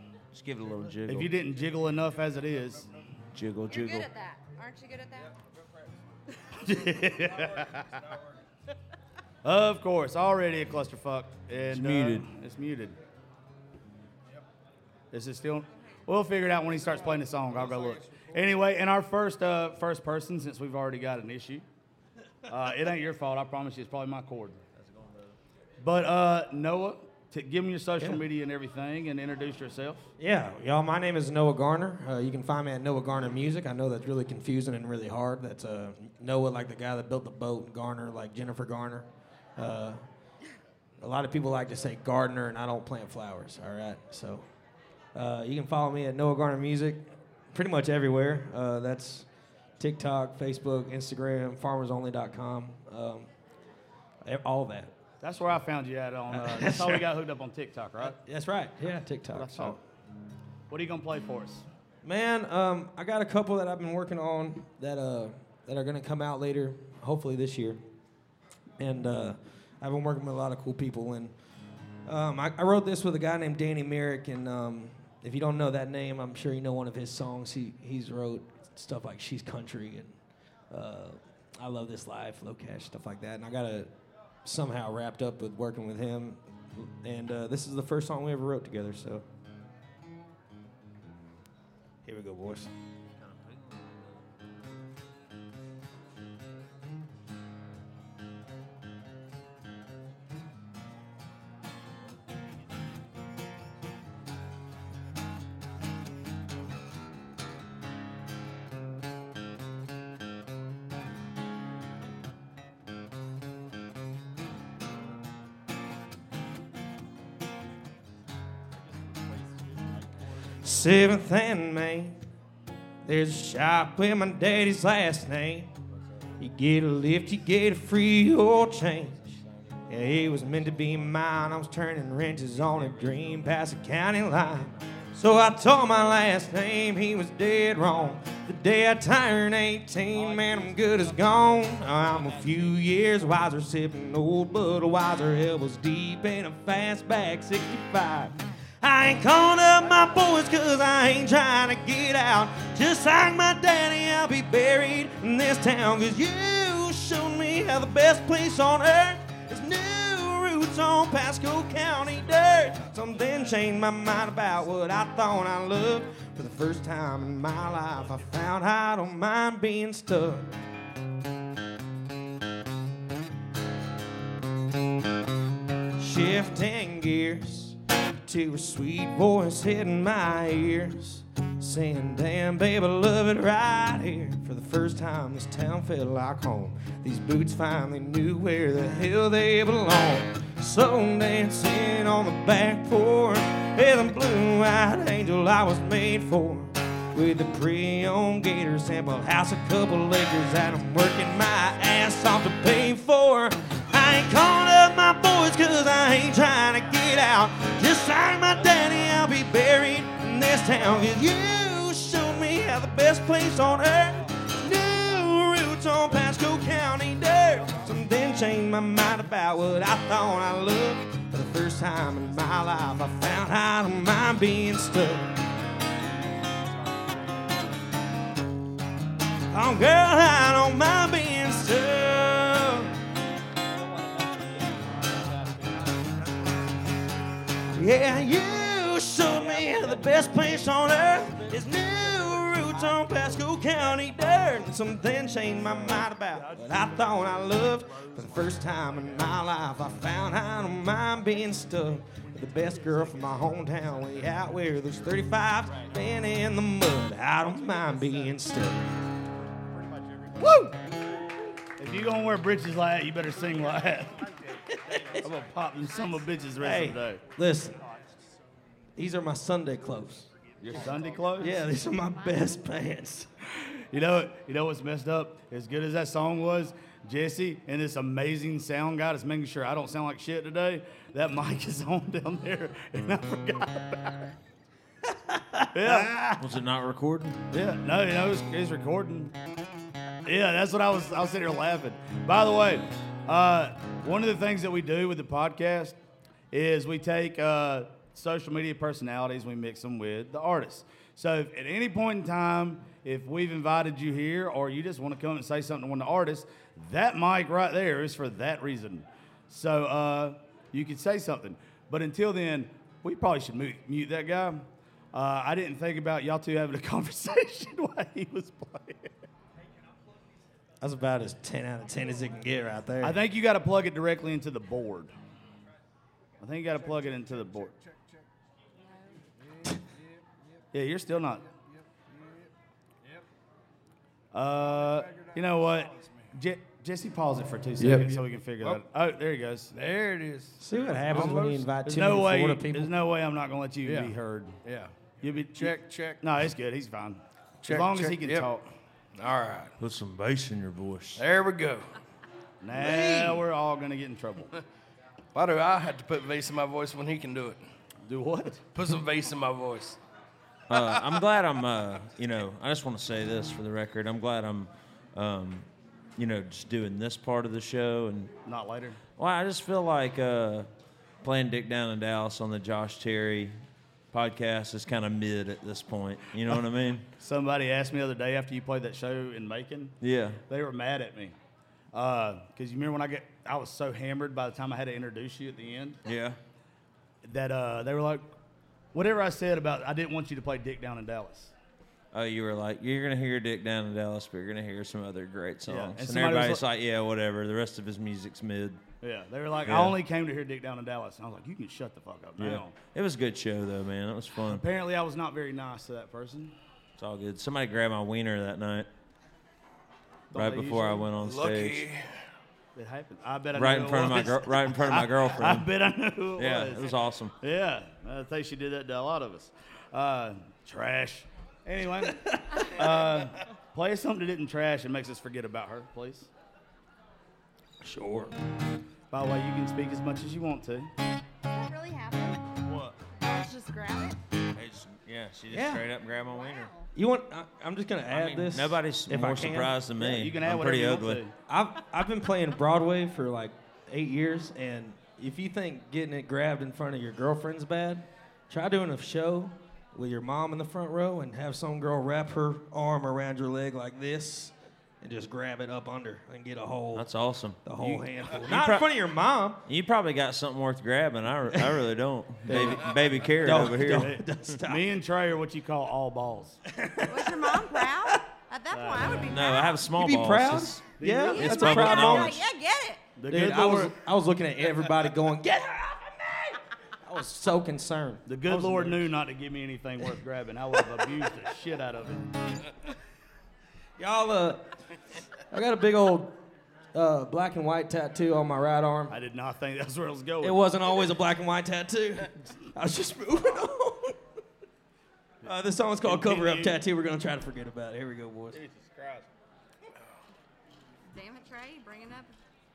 Just give it a little jiggle. If you didn't jiggle enough as it is, jiggle, You're jiggle. good at that. Aren't you good at that? of course, already a clusterfuck. And, It's uh, muted. it's muted. Is it still? We'll figure it out when he starts playing the song. I'll go look. Anyway, in our first uh, first person, since we've already got an issue, uh, it ain't your fault. I promise you, it's probably my cord. But uh, Noah, give me your social Yeah. media and everything, and introduce yourself. Yeah, y'all. My name is Noah Garner. Uh, you can find me at Noah Garner Music. I know that's really confusing and really hard. That's uh, Noah, like the guy that built the boat, and Garner, like Jennifer Garner. Uh, a lot of people like to say gardener, and I don't plant flowers. All right, so uh, you can follow me at Noah Garner Music, pretty much everywhere. Uh, that's TikTok, Facebook, Instagram, FarmersOnly.com, um, all that. That's where I found you at on. Uh, that's how we got hooked up on TikTok, right? That's right. Yeah, TikTok. That's so- all. What are you gonna play for us? Man, um, I got a couple that I've been working on that uh, that are gonna come out later, hopefully this year. And uh, I've been working with a lot of cool people. And um, I, I wrote this with a guy named Danny Myrick. And um, if you don't know that name, I'm sure you know one of his songs. He he's wrote stuff like "She's Country" and uh, "I Love This Life," "LoCash," stuff like that. And I got it somehow wrapped up with working with him. And uh, this is the first song we ever wrote together. So. Here we go, boys. Seventh and Main. There's a shop with my daddy's last name. You get a lift, you get a free oil change. Yeah, it was meant to be mine. I was turning wrenches on a dream past the county line. So I told my last name, he was dead wrong. The day I turn 18, man, I'm good as gone. I'm a few years wiser, sipping old Budweiser, elbows deep in a fastback 65. I ain't calling up my boys cause I ain't trying to get out. Just like my daddy, I'll be buried in this town. Cause you showed me how the best place on earth is new roots on Pasco County dirt. Something changed my mind about what I thought I loved. For the first time in my life, I found I don't mind being stuck. Shifting gears to a sweet voice hitting my ears. Saying, damn, babe, I love it right here. For the first time, this town felt like home. These boots finally knew where the hell they belong. Slow dancing on the back porch. with the blue-eyed angel I was made for. With the pre-owned gator sample house, a couple acres that I'm working my ass off to pay for. I ain't calling up my boys cause I ain't trying to get out. Just like my daddy, I'll be buried in this town. Cause you showed me how the best place on earth. New roots on Pasco County dirt. Something changed my mind about what I thought I loved. For the first time in my life, I found I don't mind being stuck. Oh, girl, I don't mind being stuck. Yeah, you showed me the best place on earth is new roots on Pasco County dirt. And something changed my mind about what I thought I loved. For the first time in my life, I found I don't mind being stuck with the best girl from my hometown, way out where there's 35 been in the mud. I don't mind being stuck. Woo! If you're gonna wear britches like that, you better sing like that. I'm gonna pop them some of bitches the rest Hey, of the day. listen. These are my Sunday clothes. Your Sunday clothes? Yeah, these are my best pants. You know, you know what's messed up? As good as that song was, Jesse and this amazing sound guy that's making sure I don't sound like shit today. That mic is on down there, and I forgot about it. yeah, Was it not recording? yeah. No, you know, it's, it's recording. Yeah, that's what I was. I was sitting here laughing. By the way, uh, one of the things that we do with the podcast is we take uh, social media personalities, we mix them with the artists. So if at any point in time, if we've invited you here or you just want to come and say something to one of the artists, that mic right there is for that reason. So uh, you can say something. But until then, we probably should mute, mute that guy. Uh, I didn't think about y'all two having a conversation while he was playing. That's about as 10 out of 10 as it can get right there. I think you got to plug it directly into the board. I think you got to plug it into the board. Yeah, you're still not. Uh, you know what? Je- Jesse, pause it for two seconds so we can figure that. Out. Oh, there he goes. There it is. See what happens when you invite There's too no way. Florida people. There's no way I'm not gonna let you Yeah. be heard. Yeah. You'll be Check, check. No, it's good. He's fine. Check, as long as he can Yep. talk. All right. Put some bass in your voice. There we go. Now we're all gonna get in trouble. Why do I have to put bass in my voice when he can do it? Do what? Put some bass in my voice. Uh, I'm glad I'm, uh, you know, I just want to say this for the record. I'm glad I'm, um, you know, just doing this part of the show. And, Not later. well, I just feel like uh, playing Dick Down in Dallas on the Josh Terry podcast is kind of mid at this point. You know what I mean? Somebody asked me the other day after you played that show in Macon. Yeah. They were mad at me. Because you remember when I get, I was so hammered by the time I had to introduce you at the end Yeah. that uh, they were like, whatever I said about, I didn't want you to play Dick down in Dallas. Oh, you were like, you're gonna hear Dick Down in Dallas, but you're gonna hear some other great songs. and And, was everybody's like- like, yeah, whatever. The rest of his music's mid. Yeah, they were like, Yeah. I only came to hear Dick down in Dallas. And I was like, you can shut the fuck up Yeah. It was a good show though, man. It was fun. Apparently, I was not very nice to that person. It's all good. Somebody grabbed my wiener that night, Don't right they before I usually? went on stage. Lucky. It happened. I bet I Right knew in who front of it my was. girl, right in front of my girlfriend. I bet I knew who it was. Yeah, was. it was awesome. Yeah, I think she did that to a lot of us. Uh, trash. Anyway, uh, play something that didn't trash and makes us forget about her, please. Sure. By the way, you can speak as much as you want to. That really happen? What? Let's just grab it. yeah, she just Yeah. straight up grabbed my wiener. You want? I, I'm just gonna add I mean, this. nobody's if more I can. surprised than me. you can add I'm whatever pretty you ugly. want I've I've been playing Broadway for like eight years, and if you think getting it grabbed in front of your girlfriend's bad, try doing a show with your mom in the front row and have some girl wrap her arm around your leg like this, and just grab it up under and get a whole That's awesome. the whole You- handful. you Not pro- in front of your mom. You probably got something worth grabbing. I, I really don't. baby, baby carrot Don't- over here. don't- don't stop. Me and Trey are what you call all balls. Was your mom proud? At that point, I would be No, proud. I have small You'd be balls. proud? It's- Yeah, It's that's a public proud I'd knowledge. moment. like, yeah, get it. The Dude, good I was I was looking at everybody going, get her off of me! I was so concerned. the good Lord embarrassed. knew not to give me anything worth grabbing. I would have abused the shit out of it. Y'all, uh, I got a big old uh, black and white tattoo on my right arm. I did not think that's where I was going. It wasn't always a black and white tattoo. I was just moving on. Uh, this song's called Cover Up Tattoo. We're going to try to forget about it. Here we go, boys. Jesus Christ. Damn it, Trey, bringing up